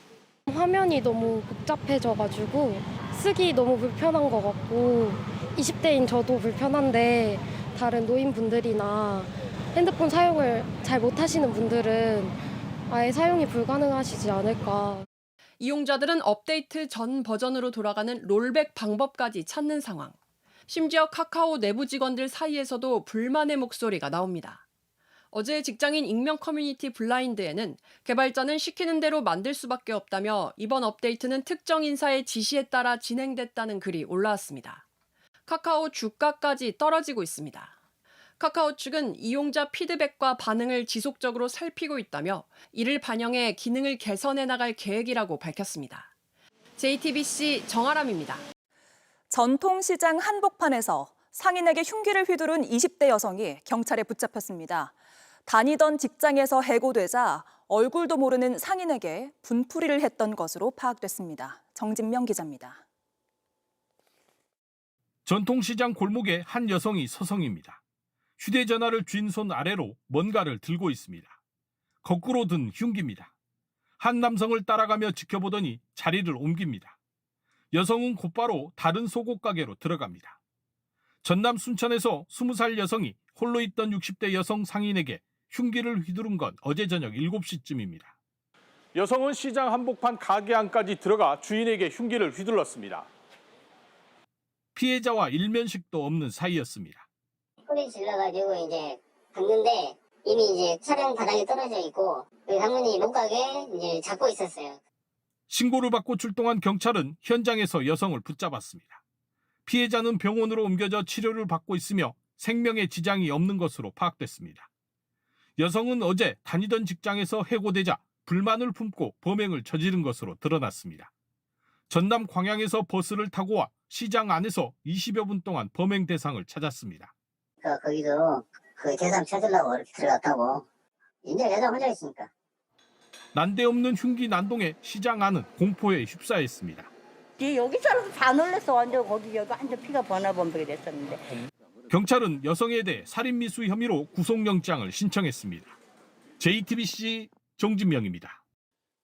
화면이 너무 복잡해져가지고 쓰기 너무 불편한 것 같고 20대인 저도 불편한데 다른 노인분들이나 핸드폰 사용을 잘 못하시는 분들은 아예 사용이 불가능하시지 않을까. 이용자들은 업데이트 전 버전으로 돌아가는 롤백 방법까지 찾는 상황. 심지어 카카오 내부 직원들 사이에서도 불만의 목소리가 나옵니다. 어제 직장인 익명 커뮤니티 블라인드에는 개발자는 시키는 대로 만들 수밖에 없다며 이번 업데이트는 특정 인사의 지시에 따라 진행됐다는 글이 올라왔습니다. 카카오 주가까지 떨어지고 있습니다. 카카오 측은 이용자 피드백과 반응을 지속적으로 살피고 있다며 이를 반영해 기능을 개선해 나갈 계획이라고 밝혔습니다. JTBC 정아람입니다. 전통시장 한복판에서 상인에게 흉기를 휘두른 20대 여성이 경찰에 붙잡혔습니다. 다니던 직장에서 해고되자 얼굴도 모르는 상인에게 분풀이를 했던 것으로 파악됐습니다. 정진명 기자입니다. 전통시장 골목에 한 여성이 서성입니다. 휴대전화를 쥔 손 아래로 뭔가를 들고 있습니다. 거꾸로 든 흉기입니다. 한 남성을 따라가며 지켜보더니 자리를 옮깁니다. 여성은 곧바로 다른 속옷 가게로 들어갑니다. 전남 순천에서 20살 여성이 홀로 있던 60대 여성 상인에게 흉기를 휘두른 건 어제 저녁 7시쯤입니다. 여성은 시장 한복판 가게 안까지 들어가 주인에게 흉기를 휘둘렀습니다. 피해자와 일면식도 없는 사이였습니다. 소리 질러가지고 이제 갔는데 이미 이제 차량 바닥에 떨어져 있고 그 상문이 못 가게 이제 잡고 있었어요. 신고를 받고 출동한 경찰은 현장에서 여성을 붙잡았습니다. 피해자는 병원으로 옮겨져 치료를 받고 있으며 생명에 지장이 없는 것으로 파악됐습니다. 여성은 어제 다니던 직장에서 해고되자 불만을 품고 범행을 저지른 것으로 드러났습니다. 전남 광양에서 버스를 타고 와 시장 안에서 20여 분 동안 범행 대상을 찾았습니다. 그 거기도 그 대상 찾으려고 이렇게 들어갔다고 이제 여자 혼자 있으니까 난데없는 흉기 난동에 시장 안은 공포에 휩싸였습니다. 여기 사람도 다 놀랐어. 완전 거기 여기 완전 피가 번화번복이 됐었는데. 경찰은 여성에 대해 살인미수 혐의로 구속영장을 신청했습니다. JTBC 정진명입니다.